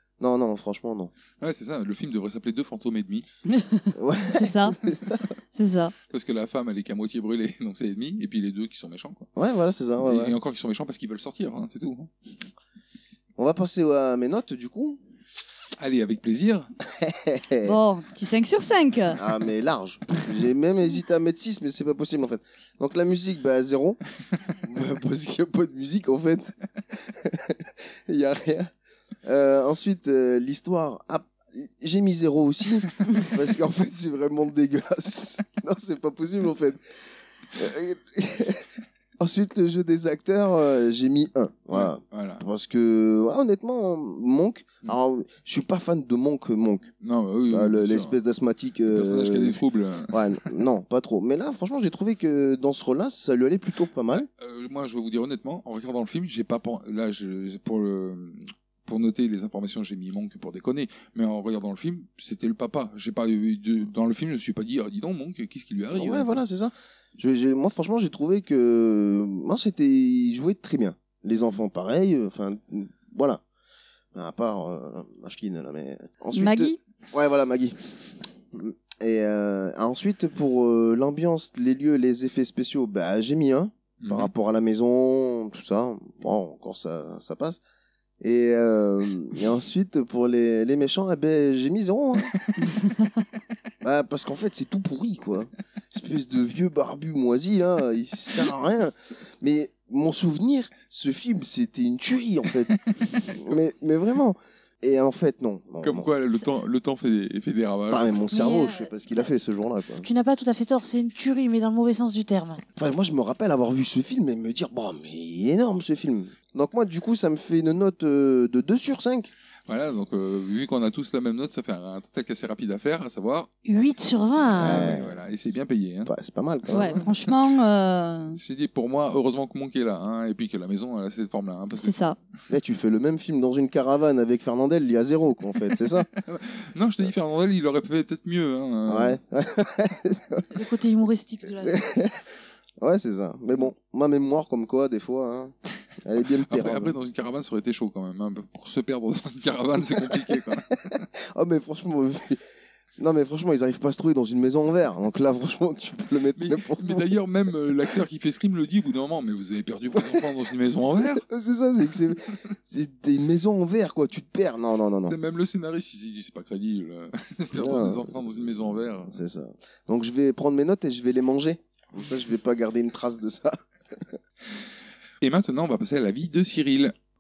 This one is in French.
Non, non, franchement, non. Ouais, c'est ça. Le film devrait s'appeler Deux fantômes et demi. C'est ça. C'est ça. Parce que la femme, elle est qu'à moitié brûlée, donc c'est et demi. Et puis les deux qui sont méchants, quoi. Ouais, voilà, c'est ça. Ah ouais, et, ouais. et encore qui sont méchants parce qu'ils veulent sortir, hein, c'est tout. hein. On va passer à mes notes, du coup. Eh, Allez, avec plaisir. Bon, petit 5 sur 5. Ah, mais large. J'ai même hésité à mettre 6, mais c'est pas possible en fait. Donc la musique, bah, zéro. Bah, parce qu'il n'y a pas de musique en fait. Il n'y a rien. Euh, ensuite, euh, l'histoire. ah, j'ai mis zéro aussi. parce qu'en fait, c'est vraiment dégueulasse. Non, c'est pas possible en fait. Euh, ensuite, le jeu des acteurs, euh, j'ai mis 1. Voilà. Voilà. Parce que, ouais, honnêtement, Monk. Alors, je suis pas fan de Monk, Monk. Non, oui, Bah, le- bien sûr. l'espèce d'asthmatique. euh, Le personnage qui a des troubles. Ouais, n- non, pas trop. Mais là, franchement, j'ai trouvé que dans ce rôle-là, ça lui allait plutôt pas mal. Euh, moi, je vais vous dire honnêtement, en regardant le film, j'ai pas pen- là je- j'ai- pour le pour noter les informations, j'ai mis Monk pour déconner, mais en regardant le film, c'était le papa. J'ai pas eu de- dans le film, je me suis pas dit ah dis donc Monk, qu'est-ce qui lui arrive ouais, voilà, c'est ça. Je- j'ai- moi, franchement, j'ai trouvé que. Moi, c'était. Il jouait très bien. Les enfants, pareil. euh, Enfin, voilà. À part euh, Ashkin, là, mais. Maggie euh, Ouais, voilà, Maggie. Et euh, ensuite, pour euh, l'ambiance, les lieux, les effets spéciaux, bah, j'ai mis un. Mm. Mhm. Par rapport à la maison, tout ça. Bon, encore ça, ça passe. Et, euh, et ensuite, pour les, les méchants, eh ben, j'ai mis zéro. hein. Bah, parce qu'en fait, c'est tout pourri, quoi. Espèce de vieux barbu moisi, là, il sert à rien. Mais mon souvenir, ce film, c'était une tuerie, en fait. mais, mais vraiment. Et en fait, non. Non, Comme non. quoi le temps le temps fait des, fait des ravages. Ah, mais mon cerveau, euh, je sais pas ce qu'il a fait ce jour-là, quoi. Tu n'as pas tout à fait tort, c'est une tuerie, mais dans le mauvais sens du terme. Enfin, moi, je me rappelle avoir vu ce film et me dire, bon, mais il est énorme, ce film. Donc, moi, du coup, ça me fait une note euh, de 2 sur 5. Voilà, donc euh, vu qu'on a tous la même note, ça fait un total assez rapide à faire, à savoir. 8 sur 20. Ouais, voilà, et c'est bien payé. Hein. c'est pas mal. Ouais, franchement, euh, J'ai dit pour moi, heureusement que Monk est là, hein, et puis que la maison elle a cette forme-là. hein, parce que- c'est ça. Là, Eh, tu fais le même film dans une caravane avec Fernandel, il y a zéro, quoi, en fait, c'est ça Non, je te dis Fernandel, il aurait fait peut-être mieux. Hein, Ouais. Le côté humoristique de la. ouais, c'est ça. Mais bon, ma mémoire, comme quoi, des fois, hein, elle est bien me Après, après, dans une caravane, ça aurait été chaud quand même. hein. Pour se perdre dans une caravane, c'est compliqué. Quoi. Oh, mais franchement, non, mais franchement, ils arrivent pas à se trouver dans une maison en verre. Donc là, franchement, tu peux le mettre n'importe Mais où. d'ailleurs, même euh, l'acteur qui fait Scream le dit au bout d'un moment, mais vous avez perdu vos enfants dans une maison en verre c'est ça, c'est que c'est- c'est t'es une maison en verre, quoi. Tu te perds. Non, non, non, non. C'est même le scénariste, il se dit, c'est pas crédible. euh, de perdre Non. des enfants dans une maison en verre. C'est ça. Donc je vais prendre mes notes et je vais les manger. Comme ça, je vais pas garder une trace de ça. Et maintenant, on va passer à la vie de Cyril.